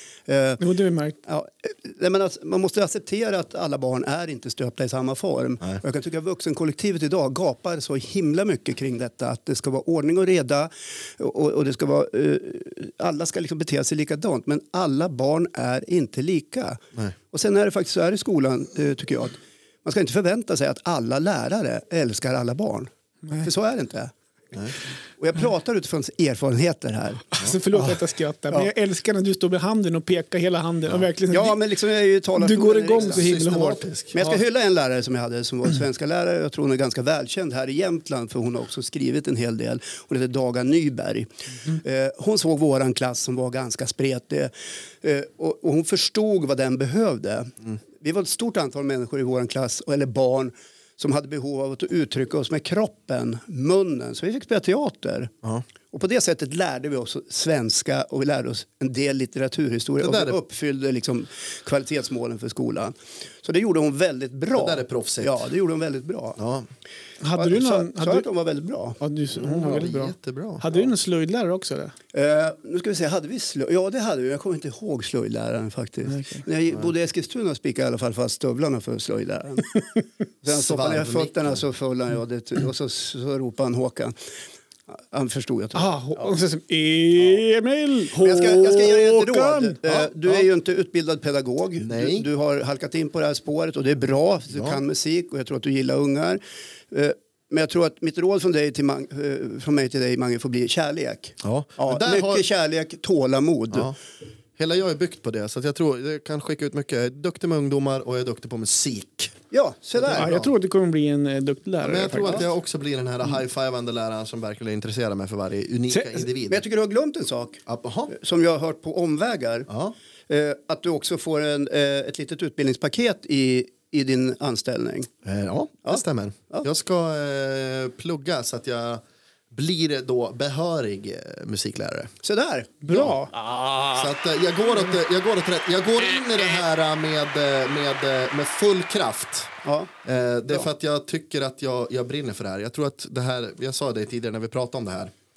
Eh, Jo, det har vi märkt. Ja, eh, nej, men alltså, man måste acceptera att alla barn är inte stöpta i samma form. Och jag kan tycka att vuxenkollektivet idag gapar så himla mycket kring detta. Att det ska vara ordning och reda och, och- och det ska vara, eh, alla ska liksom bete sig likadant. Men alla barn är inte lika. Och sen är det faktiskt så här i skolan, eh, tycker jag. Att man ska inte förvänta sig att alla lärare älskar alla barn. För så är det inte. Och jag pratar utifrån erfarenheter här. Alltså, förlåt att jag skrattar, men jag älskar när du står med handen och pekar hela handen. Och verkligen, Ja, men liksom jag är ju i du talarstolen går i igång riksdagen. så himla hårt. liksom Systematisk. Men jag ska hylla en lärare som jag hade som var svenska lärare. Jag tror hon är ganska välkänd här i Jämtland för hon har också skrivit en hel del. Hon heter Daga Nyberg. Mhm. Eh, hon såg våran klass som var ganska spretig eh, och, och hon förstod vad den behövde. Mm. Vi var ett stort antal människor i våran klass, eller barn, som hade behov av att uttrycka oss med kroppen, munnen. Så vi fick spela teater. Och på det sättet lärde vi oss svenska och vi lärde oss en del litteraturhistoria Det där och är- uppfyllde liksom kvalitetsmålen för skolan. Så det gjorde hon väldigt bra. Det där är proffsigt. Ja, det gjorde hon väldigt bra. Ja, Hade du Sa- någon... Sa jag Hade att du, hon var väldigt bra? ja, du, hon var väldigt bra. jättebra. Hade du någon slöjdlärare också? Eller? Eh, nu ska vi se, hade vi slöjd? Ja, det hade vi. Jag kommer inte ihåg slöjdläraren faktiskt. När jag bodde i Eskilstuna spikade jag i alla fall fast stövlarna för slöjdläraren. Sen stoppade jag Svarvmicken. fötterna så föll han, ja, det, och så, så ropade han Håkan. Han förstod jag tror jag. Ah, hon- hon säger som Emil! Men Jag ska, jag ska ge dig ett råd. Håkan! Eh, Du är ju inte utbildad pedagog. Du, Nej. du har halkat in på det här spåret och det är bra. för Du kan musik och jag tror att du gillar ungar. Eh, Men jag tror att mitt råd från, dig till Mang- eh, från mig till dig, Mange, får bli kärlek. Ja. Ja, Men där mycket har- kärlek, tålamod. Ja. Hela jag är byggt på det, så att jag tror jag kan skicka ut mycket. Jag är duktig med ungdomar och jag är duktig på musik. Ja, så där. Ja, jag tror att du kommer bli en eh, duktig lärare. Men jag tror faktiskt. att jag också blir den här high-fivande läraren som verkligen intresserar mig för varje unika Se- Men jag individ. tycker du har glömt en sak Jaha. som jag har hört på omvägar. Ja. Eh, Att du också får en, eh, ett litet utbildningspaket i, i din anställning. Eh, Ja, det stämmer. Jag ska eh, plugga så att jag blir då behörig eh, musiklärare. Så där. Bra! Så att eh, jag går, åt, jag, går åt rätt. jag går in i det här eh, med, eh, med, eh, med full kraft. Ja. Eh, det är för att jag tycker att jag, jag brinner för det här. Jag tror att det här, jag sa det tidigare när vi pratade om det här,